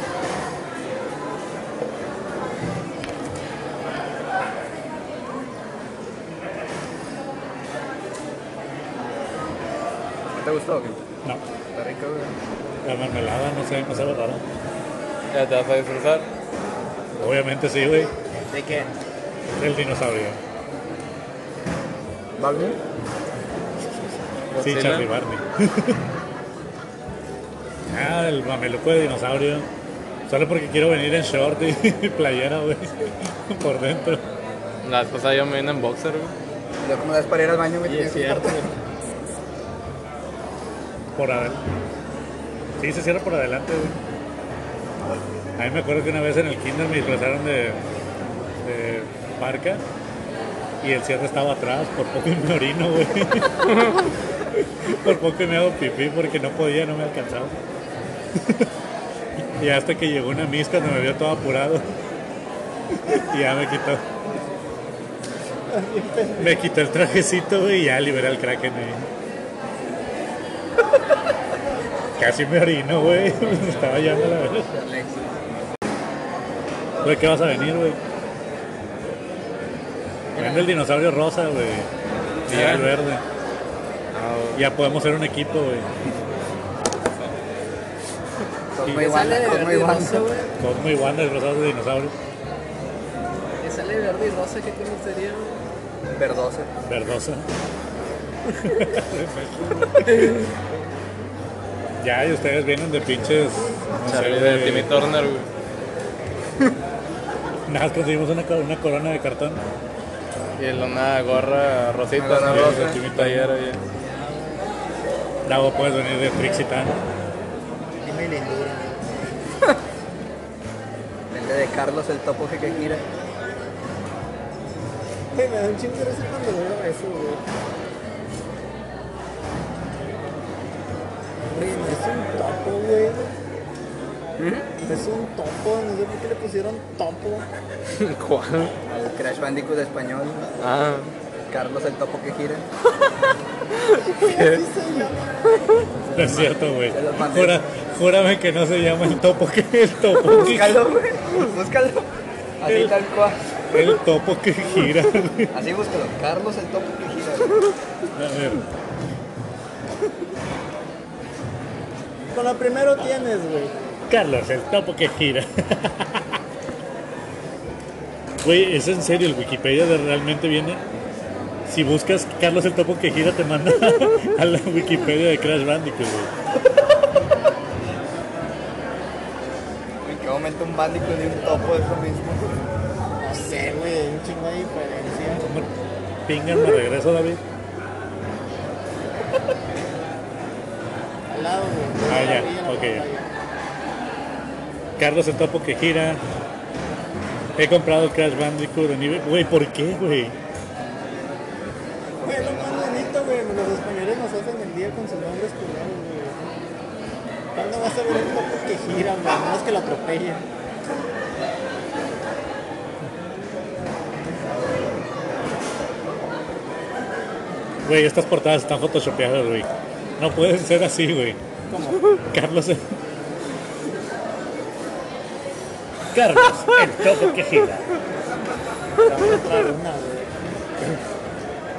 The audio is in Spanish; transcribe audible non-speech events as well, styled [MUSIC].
¿No te gustó? o qué? No, Está rico, güey. la mermelada, no sé, no sabe raro. Ya te vas a disfrutar. Obviamente sí, güey, ¿de qué? el dinosaurio. ¿Va bien? Sí, Godzilla. Charlie Barney. [LAUGHS] ah, el mameluco de dinosaurio. Solo porque quiero venir en short y [LAUGHS] playera, güey, por dentro. La vez pasada yo me vine en boxer, güey. Yo como das para ir al baño, güey. Sí, es tenía- cierto. Por adelante. Sí, se cierra por adelante, güey. A mí me acuerdo que una vez en el kinder me disfrazaron de, de parca y el cierre estaba atrás, por poco y me orino, güey. [LAUGHS] por poco y me hago pipí porque no podía, no me alcanzaba. [LAUGHS] y hasta que llegó una miss cuando me vio todo apurado. [LAUGHS] y ya me quitó. Me quitó el trajecito, güey, y ya liberé al kraken ahí. Casi me orino, güey. [LAUGHS] Me estaba llevando la verga. Güey, ¿qué vas a venir, güey? Vende el dinosaurio rosa, güey. Y ya el verde. Ya podemos ser un equipo, güey. Son muy Que sale guanas, de son muy verde y guanas. rosa, güey. Cosmo y Wanda disfrazados de dinosaurio. Que sale de verde y rosa, ¿qué te gustaría, güey? Verdosa. Verdosa. [LAUGHS] ya, y ustedes vienen de pinches. No sé, Charlie de Timmy güey. Turner, güey. Nada, más conseguimos una, co- una corona de cartón. Y él una gorra rosita. Una gorra ¿no? rosa. De Timmy Turner, oye. Davo, puedes venir de Trixitán. Dime lindura. Vende de Carlos [LAUGHS] el topo que que gira. Güey, me da un chingo de risa cuando veo eso, güey. ¿Mm? Güey, no es un topo, güey. Es un topo, no sé por qué le pusieron topo. [LAUGHS] ¿Cuál? Al Crash Bandicoot de español, Ah, Carlos el topo que gira. No es cierto, güey. Te lo mandé. Jura- júrame que no se llama el topo que el topo que, Búscalo, güey. Búscalo. Así tal cual. el topo que gira. güey. Así búscalo. Carlos el topo que gira. güey. A ver, Con lo primero tienes, güey. Carlos, el topo que gira. Güey, es en serio, el Wikipedia de realmente viene. Si buscas Carlos el topo que gira, te manda [LAUGHS] a la Wikipedia de Crash Bandicoot, güey. En qué momento un Bandicoot y un topo es lo mismo. No sé, güey, hay un chingo de diferencia. ¿Cómo pingan de regreso, David? Al lado, güey. Ah, la ya, orilla, la ok. pantalla. Carlos el topo que gira. He comprado el Crash Bandicoot en eBay. Güey, ¿por qué, güey? Güey, lo más bonito, güey. Los españoles nos hacen el día con sus nombres culeros, güey. ¿Cuándo vas a ver un topo que gira, güey? No es que lo atropellen. Güey, estas portadas están photoshopeadas, güey. No pueden ser así, güey. ¿Cómo? Carlos. eh. el- Carlos, el topo que gira. Te van a entrar una, güey.